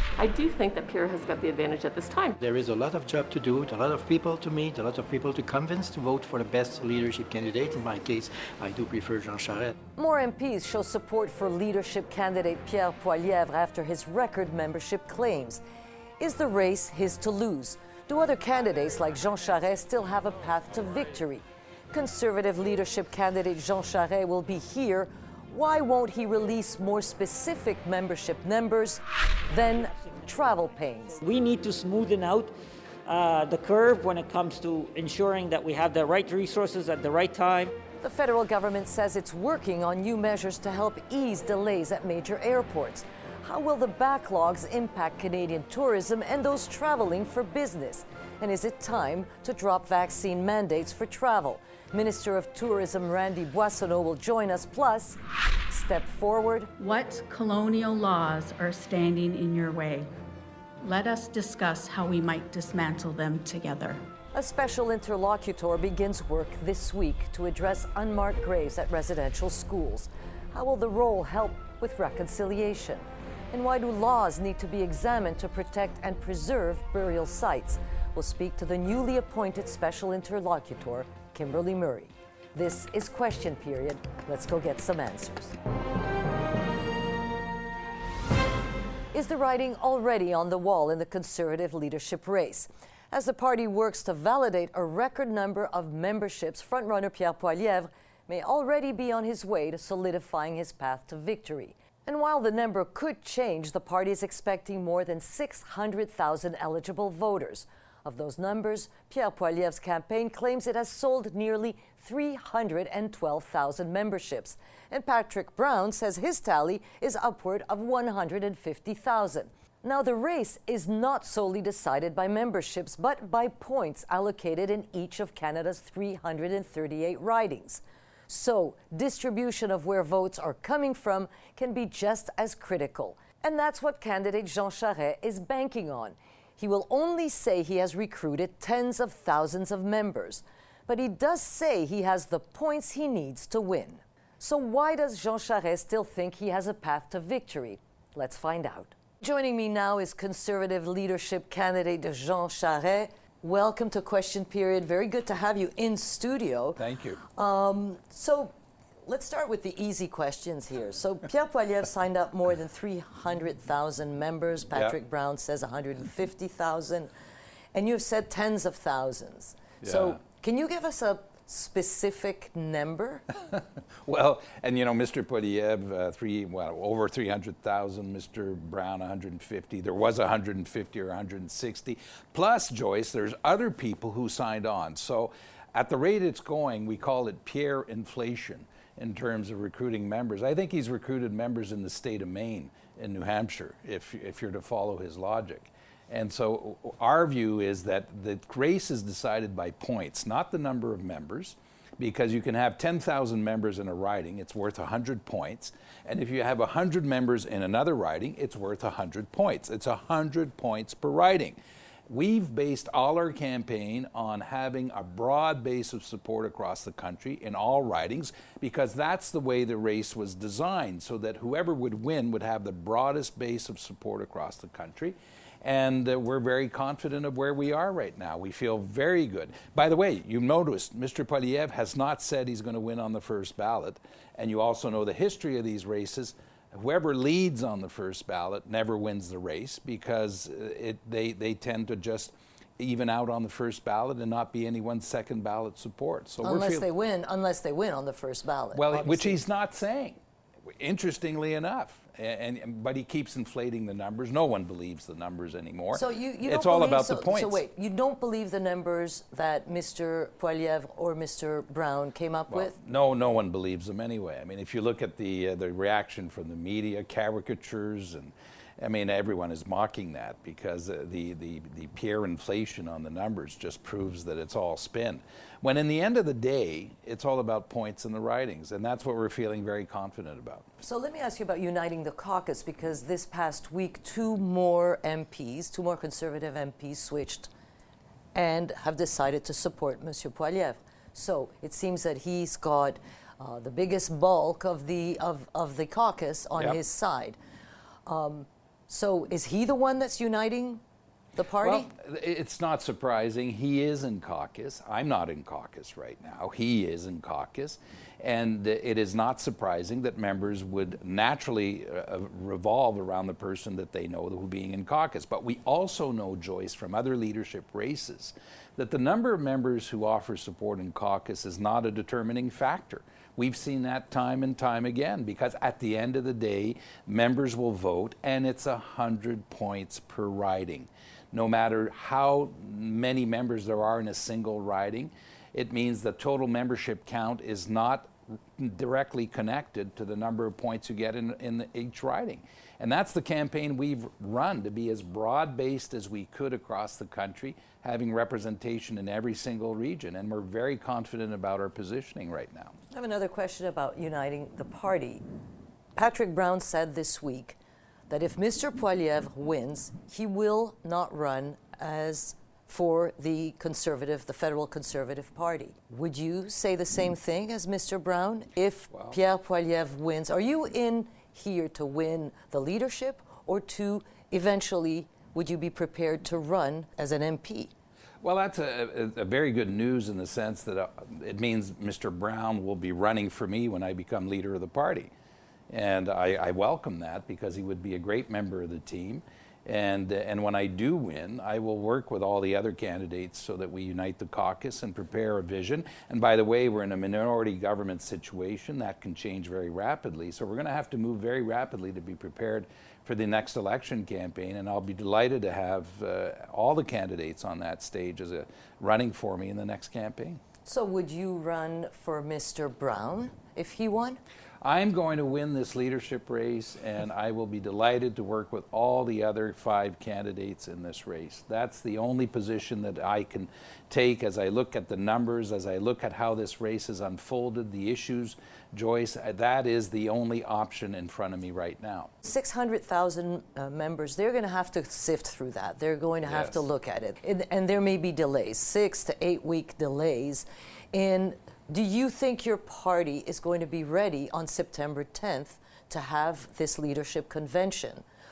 I do think that Pierre has got the advantage at this time. There is a lot of job to do, a lot of people to meet, a lot of people to convince to vote for the best leadership candidate. In my case, I do prefer Jean Charest. More MPs show support for leadership candidate Pierre Poilievre after his record membership claims. Is the race his to lose? Do other candidates like Jean Charest still have a path to victory? Conservative leadership candidate Jean Charest will be here why won't he release more specific membership numbers than travel pains? We need to smoothen out uh, the curve when it comes to ensuring that we have the right resources at the right time. The federal government says it's working on new measures to help ease delays at major airports. How will the backlogs impact Canadian tourism and those traveling for business? And is it time to drop vaccine mandates for travel? Minister of Tourism Randy Boissonnault will join us. Plus, step forward. What colonial laws are standing in your way? Let us discuss how we might dismantle them together. A special interlocutor begins work this week to address unmarked graves at residential schools. How will the role help with reconciliation? And why do laws need to be examined to protect and preserve burial sites? We'll speak to the newly appointed special interlocutor Kimberly Murray. This is Question Period. Let's go get some answers. Is the writing already on the wall in the Conservative leadership race? As the party works to validate a record number of memberships, frontrunner Pierre Poilievre may already be on his way to solidifying his path to victory. And while the number could change, the party is expecting more than 600,000 eligible voters. Of those numbers, Pierre Poilievre's campaign claims it has sold nearly 312,000 memberships. And Patrick Brown says his tally is upward of 150,000. Now, the race is not solely decided by memberships, but by points allocated in each of Canada's 338 ridings. So, distribution of where votes are coming from can be just as critical. And that's what candidate Jean Charest is banking on. He will only say he has recruited tens of thousands of members, but he does say he has the points he needs to win. So, why does Jean Charest still think he has a path to victory? Let's find out. Joining me now is conservative leadership candidate Jean Charest. Welcome to Question Period. Very good to have you in studio. Thank you. Um, so, let's start with the easy questions here. So Pierre Poilievre signed up more than 300,000 members. Patrick yeah. Brown says 150,000. And you've said tens of thousands. Yeah. So can you give us a specific number? well, and you know, Mr. Poilievre, uh, three, well, over 300,000, Mr. Brown, 150. There was 150 or 160. Plus, Joyce, there's other people who signed on. So at the rate it's going, we call it Pierre inflation in terms of recruiting members. I think he's recruited members in the state of Maine in New Hampshire, if, if you're to follow his logic. And so our view is that the race is decided by points, not the number of members, because you can have 10,000 members in a riding, it's worth 100 points. And if you have 100 members in another riding, it's worth 100 points. It's 100 points per riding. We've based all our campaign on having a broad base of support across the country in all ridings because that's the way the race was designed so that whoever would win would have the broadest base of support across the country. And uh, we're very confident of where we are right now. We feel very good. By the way, you noticed Mr. Poilievre has not said he's going to win on the first ballot. And you also know the history of these races whoever leads on the first ballot never wins the race because uh, it, they, they tend to just even out on the first ballot and not be anyone's second ballot support. So unless they win, unless they win on the first ballot. Well, obviously. which he's not saying. Interestingly enough, and, and, but he keeps inflating the numbers. No one believes the numbers anymore. So you, you it's all believe, about so, the points. So wait, you don't believe the numbers that Mr. Poilievre or Mr. Brown came up well, with? No, no one believes them anyway. I mean, if you look at the uh, the reaction from the media, caricatures and I mean, everyone is mocking that because uh, the, the, the Pierre inflation on the numbers just proves that it's all spin. When in the end of the day, it's all about points in the ridings, and that's what we're feeling very confident about. So let me ask you about uniting the caucus because this past week, two more MPs, two more conservative MPs switched and have decided to support Monsieur Poilievre. So it seems that he's got uh, the biggest bulk of the of, of the caucus on Yep. his side. Um, so is he the one that's uniting the party? Well, it's not surprising. He is in caucus. I'm not in caucus right now. He is in caucus. And it is not surprising that members would naturally uh, revolve around the person that they know who being in caucus. But we also know, Joyce, from other leadership races, that the number of members who offer support in caucus is not a determining factor. We've seen that time and time again because at the end of the day, members will vote and it's a 100 points per riding. No matter how many members there are in a single riding, it means the total membership count is not directly connected to the number of points you get in, in each riding. And that's the campaign we've run to be as broad based as we could across the country, having representation in every single region. And we're very confident about our positioning right now. I have another question about uniting the party. Patrick Brown said this week that if Mr. Poilievre wins, he will not run as for the conservative, the federal conservative party. Would you say the same thing as Mr. Brown if Pierre Poilievre wins? Are you in here to win the leadership or to eventually would you be prepared to run as an MP? Well, that's a, a, a very good news in the sense that uh, it means Mr. Brown will be running for me when I become leader of the party. And I, I welcome that because he would be a great member of the team. And, and when I do win, I will work with all the other candidates so that we unite the caucus and prepare a vision. And by the way, we're in a minority government situation that can change very rapidly. So we're going to have to move very rapidly to be prepared for the next election campaign. And I'll be delighted to have uh, all the candidates on that stage as a running for me in the next campaign. So, would you run for Mr. Brown if he won? I'm going to win this leadership race, and I will be delighted to work with all the other five candidates in this race. That's the only position that I can take as I look at the numbers, as I look at how this race has unfolded, the issues. Joyce, uh, that is the only option in front of me right now. 600,000 uh, members, they're going to have to sift through that. They're going to have Yes. to look at it. And, and there may be delays, six to eight week delays. And do you think your party is going to be ready on September 10th to have this leadership convention